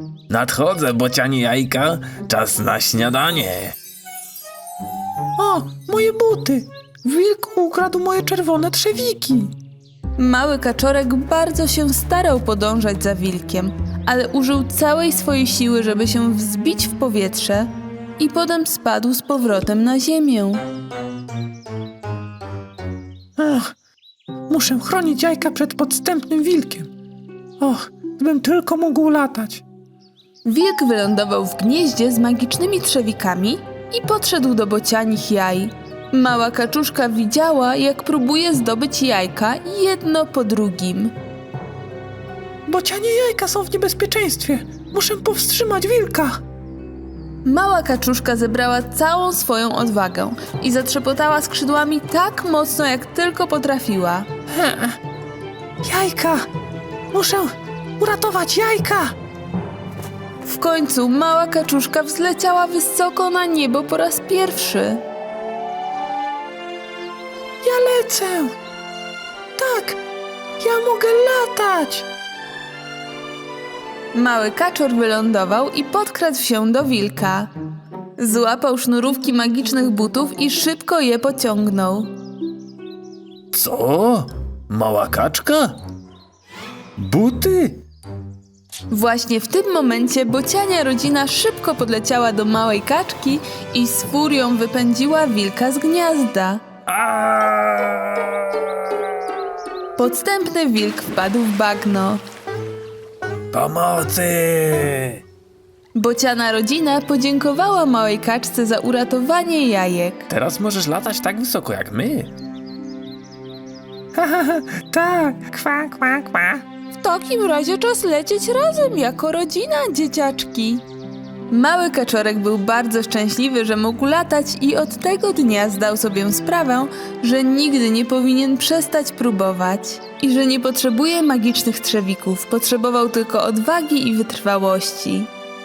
Nadchodzę, bocianie jajka, czas na śniadanie. O, moje buty! Wilk ukradł moje czerwone trzewiki. Mały kaczorek bardzo się starał podążać za wilkiem, ale użył całej swojej siły, żeby się wzbić w powietrze i potem spadł z powrotem na ziemię. Ach, muszę chronić jajka przed podstępnym wilkiem. Och, gdybym tylko mógł latać. Wilk wylądował w gnieździe z magicznymi trzewikami i podszedł do bocianich jaj. Mała kaczuszka widziała, jak próbuje zdobyć jajka jedno po drugim. Bocianie jajka są w niebezpieczeństwie. Muszę powstrzymać wilka. Mała kaczuszka zebrała całą swoją odwagę i zatrzepotała skrzydłami tak mocno, jak tylko potrafiła. Jajka! Muszę uratować jajka! W końcu mała kaczuszka wzleciała wysoko na niebo po raz pierwszy. Ja lecę! Tak! Ja mogę latać! Mały kaczor wylądował i podkradł się do wilka. Złapał sznurówki magicznych butów i szybko je pociągnął. Co? Mała kaczka? Buty? Właśnie w tym momencie bociania rodzina szybko podleciała do małej kaczki i z furią wypędziła wilka z gniazda. Podstępny wilk wpadł w bagno. Pomocy! Bociana rodzina podziękowała małej kaczce za uratowanie jajek. Teraz możesz latać tak wysoko jak my. Tak! Kwa, kwa, kwa. W takim razie czas lecieć razem jako rodzina, dzieciaczki. Mały kaczorek był bardzo szczęśliwy, że mógł latać i od tego dnia zdał sobie sprawę, że nigdy nie powinien przestać próbować i że nie potrzebuje magicznych trzewików, potrzebował tylko odwagi i wytrwałości.